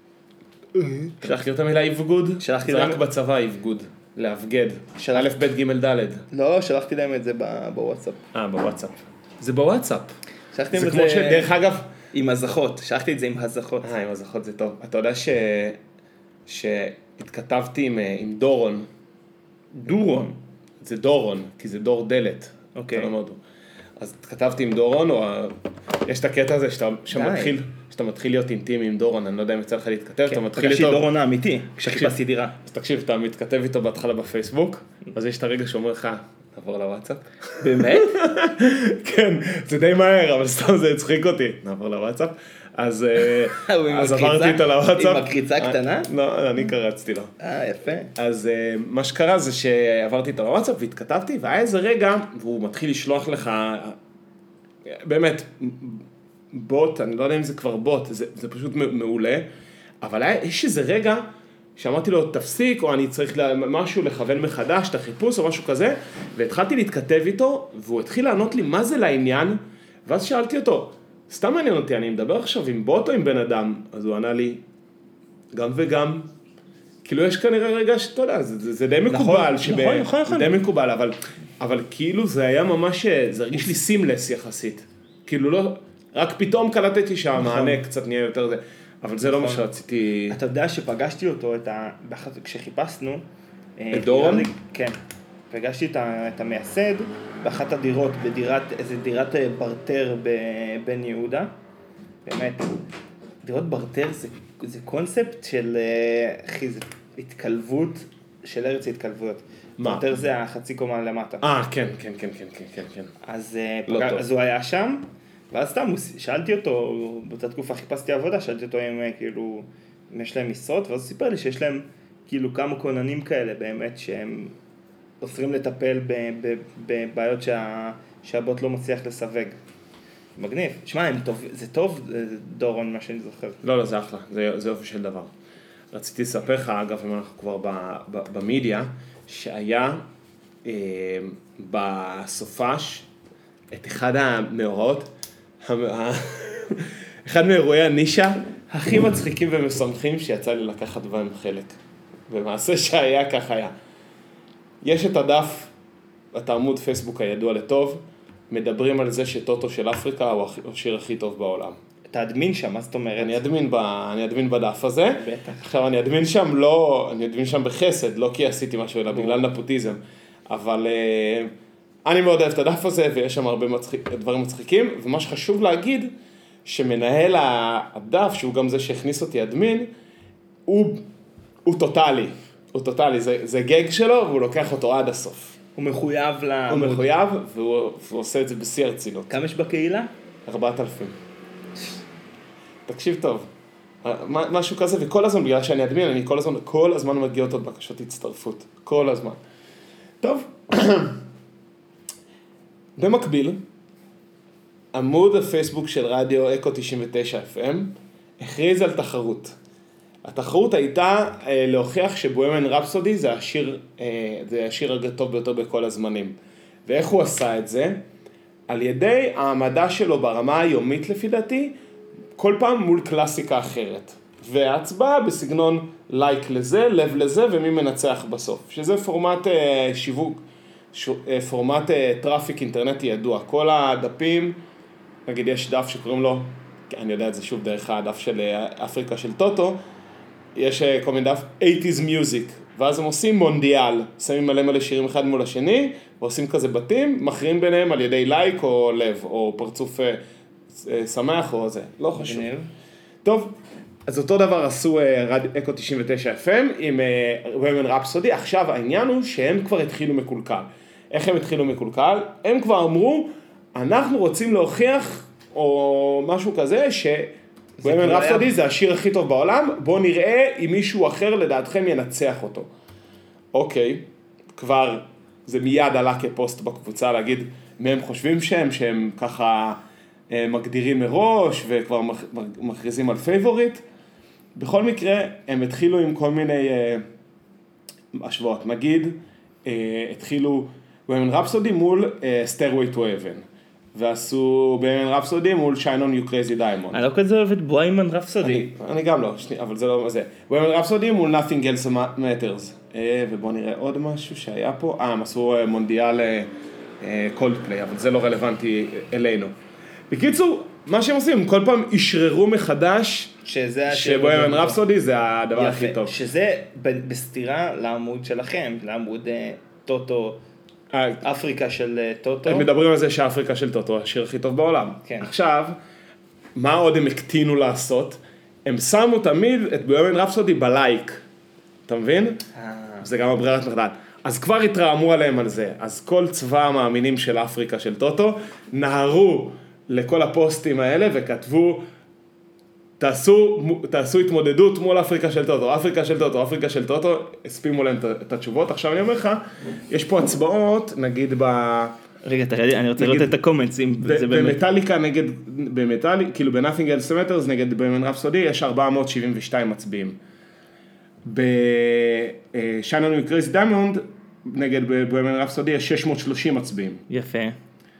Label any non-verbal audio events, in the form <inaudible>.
אתה מכיר את המילה אבגוד? שלחתי זה להם- רק בצבא אבגוד, לאבגד. שלח- א', ב', ג', ד'. לא, שלחתי להם את זה ב- בוואטסאפ. אה, בוואטסאפ. זה בוואטסאפ. שלחתי להם זה את כמו ש... זה דרך אגב... עם הזכות, שלחתי את זה עם הזכות. אה, עם הזכות זה טוב. אתה יודע ש... שהתכתבתי עם, אה, עם דורון. דורון. זה דורון, כי זה דור דלת. אוקיי. אתה לא מהודו. אז כתבתי עם דורון, או ה- יש את הקטע הזה שאתה שמתחיל, שאתה מתחיל להיות אינטימי עם דורון, אני לא יודע אם יצא לך להתכתב, אתה מתחיל פגשתי את איתו, כן. דורון האמיתי, כשחיפשתי דירה. אז תקשיב, אתה מתכתב איתו בהתחלה בפייסבוק, Mm. אז יש את הרגע שאומר לך, נעבור לוואטסאפ. באמת? כן, זה די מהר, אבל סתם זה הצחיק אותי, נעבור לוואטסאפ. אז אה, הוא עם אז הקריצה? עברתי איתו לוואטסאפ. עם הקריצה הקטנה? לא, אני קרצתי לו. <laughs> אה, יפה. אז אה, מה שקרה זה שעברתי איתו לוואטסאפ והתכתבתי, והיה איזה רגע, והוא מתחיל לשלוח לך, אה, באמת, בוט, אני לא יודע אם זה כבר בוט, זה, זה פשוט מ- מעולה, אבל היה, יש איזה רגע שאמרתי לו, תפסיק, או אני צריך לה- משהו לכוון מחדש, את החיפוש או משהו כזה, והתחלתי להתכתב איתו, והוא התחיל לענות לי מה זה לעניין, ואז שאלתי אותו, סתם מעניין אותי, אני מדבר עכשיו עם בוט או עם בן אדם? אז הוא ענה לי, גם וגם. כאילו יש כנראה רגע שאתה יודע, זה, זה, זה די מקובל, נכון, שב... נכון, נכון, זה די מקובל, אבל, אבל כאילו זה היה ממש, אה, זה הרגיש לי סימלס יחסית. כאילו לא, רק פתאום קלטתי שהמענה קצת נהיה יותר זה, אבל זה לא מה שרציתי, אתה יודע שפגשתי אותו, את ה... באחת- כשחיפשנו... אה, את דורון? כן. פגשתי את ה- את המייסד באחת הדירות, בדירת, איזה דירת אה, ברטר בבן יהודה. באמת. דירות ברטר זה זה קונספט של, אה, אחי, זה התקלבות של ארץ התקלבויות. מה? יותר זה החצי קומה למטה. אה, כן, כן, כן, כן, כן, כן, כן. אז, אה, לא פגע- טוב. אז הוא היה שם, ואז סתם, הוא ס- שאלתי אותו, באותה תקופה חיפשתי עבודה, שאלתי אותו אם אה, כאילו, אם יש להם משרות, ואז הוא סיפר לי שיש להם כאילו כמה כוננים כאלה באמת, שהם עוזרים לטפל ב- ב- בבעיות שה, שהבוט לא מצליח לסווג. מגניב. שמע, הם טוב, זה טוב, אה, דורון, מה שאני זוכר. לא, לא, זה אחלה, זה, זה יופי של דבר. רציתי לספר לך, אגב, אם אנחנו כבר ב, ב, במדיה, שהיה אה, בסופש את אחד המאורעות, המ- ה- <laughs> אחד מאירועי הנישה הכי מצחיקים ומשמחים שיצא לי לקחת בהם חלק. במעשה שהיה, כך היה. יש את הדף, את העמוד פייסבוק הידוע לטוב, מדברים על זה שטוטו של אפריקה הוא הכי- השיר הכי טוב בעולם. אתה אדמין שם, מה זאת אומרת? אני אדמין, ב, אני אדמין בדף הזה. בטח. עכשיו, אני אדמין שם לא, אני אדמין שם בחסד, לא כי עשיתי משהו, אלא בגלל נפוטיזם. אבל אה, אני מאוד אוהב את הדף הזה, ויש שם הרבה מצחיק, דברים מצחיקים, ומה שחשוב להגיד, שמנהל ה- הדף, שהוא גם זה שהכניס אותי אדמין, הוא, הוא טוטאלי. הוא טוטאלי, זה, זה גג שלו, והוא לוקח אותו עד הסוף. הוא מחויב ל... הוא מחויב, והוא, והוא עושה את זה בשיא הרצינות. כמה יש בקהילה? ארבעת אלפים. תקשיב טוב, מה- משהו כזה, וכל הזמן, בגלל שאני אדמין, אני כל הזמן, כל הזמן מגיעות עוד בקשות הצטרפות. כל הזמן. טוב. <coughs> במקביל, עמוד הפייסבוק של רדיו אקו 99 FM הכריז על תחרות. התחרות הייתה אה, להוכיח שבוהמן רפסודי זה השיר, אה, זה השיר הטוב ביותר בכל הזמנים. ואיך הוא עשה את זה? על ידי העמדה שלו ברמה היומית לפי דעתי, כל פעם מול קלאסיקה אחרת. וההצבעה בסגנון לייק לזה, לב לזה ומי מנצח בסוף. שזה פורמט אה, שיווק, ש, אה, פורמט אה, טראפיק אינטרנטי ידוע. כל הדפים, נגיד יש דף שקוראים לו, אני יודע את זה שוב דרך הדף של אה, אפריקה של טוטו, יש אה, כל מיני דף 80's music, ואז הם עושים מונדיאל, שמים מלא מלא שירים אחד מול השני, ועושים כזה בתים, מכריעים ביניהם על ידי לייק או לב, או פרצוף אה, אה, שמח או זה, לא חשוב. מגניב. טוב, אז אותו דבר עשו אה, רד אקו 99 FM עם אה, ווימן רפסודי, עכשיו העניין הוא שהם כבר התחילו מקולקל. איך הם התחילו מקולקל? הם כבר אמרו, אנחנו רוצים להוכיח, או משהו כזה, ש... ווימן כבר רפסודי היה- זה השיר הכי טוב בעולם, בואו נראה אם מישהו אחר לדעתכם ינצח אותו. אוקיי, כבר זה מיד עלה כפוסט בקבוצה להגיד מי הם חושבים שהם, שהם ככה אה, מגדירים מראש וכבר מכ- מכריזים על פייבוריט. בכל מקרה, הם התחילו עם כל מיני אה, השוואות. נגיד, אה, התחילו Women Rhapsody מול אה, Stairway to Heaven, ועשו Women Rhapsody מול Shine on You Crazy Diamond. אני לא כזה אוהב את בויימן רפסודי. אני- אני גם לא, שני, אבל זה לא זה. ווימן רפסודי מול Nothing else matters. אה, ובואו נראה עוד משהו שהיה פה. אה, הם עשו אה, מונדיאל קולד פליי, אבל זה לא רלוונטי אה, אלינו. בקיצור, מה שהם עושים, הם כל פעם אשררו מחדש שזה השיר- שבוימן רפסודי זה הדבר אה, יפה, הכי טוב. שזה ב- בסתירה לעמוד שלכם, לעמוד אה, טוטו, אה, אפריקה של אה, טוטו. הם מדברים על זה שאפריקה של טוטו השיר הכי טוב בעולם. כן. עכשיו, מה עוד הם הקטינו לעשות? הם שמו תמיד את בוימן רפסודי בלייק. אתה מבין? אה, זה גם הברירת מחדל. אז כבר התרעמו עליהם על זה. אז כל צבא המאמינים של אפריקה של טוטו נהרו לכל הפוסטים האלה וכתבו, תעשו, תעשו התמודדות מול אפריקה של טוטו, אפריקה של טוטו, אפריקה של טוטו, הספימו להם את- את התשובות. עכשיו אני אומר לך, יש פה הצבעות, נגיד ב... רגע, תראה לי, אני רוצה נגיד- לראות את הקומץ, אם זה באמת... במטאליקה נגד, במטאלי, כאילו ב-Nothing else matters נגד במן רפסודי יש 472 מצביעים. בשיינון וקריס דיימונד נגד במן רפסודי יש 630 מצביעים. יפה,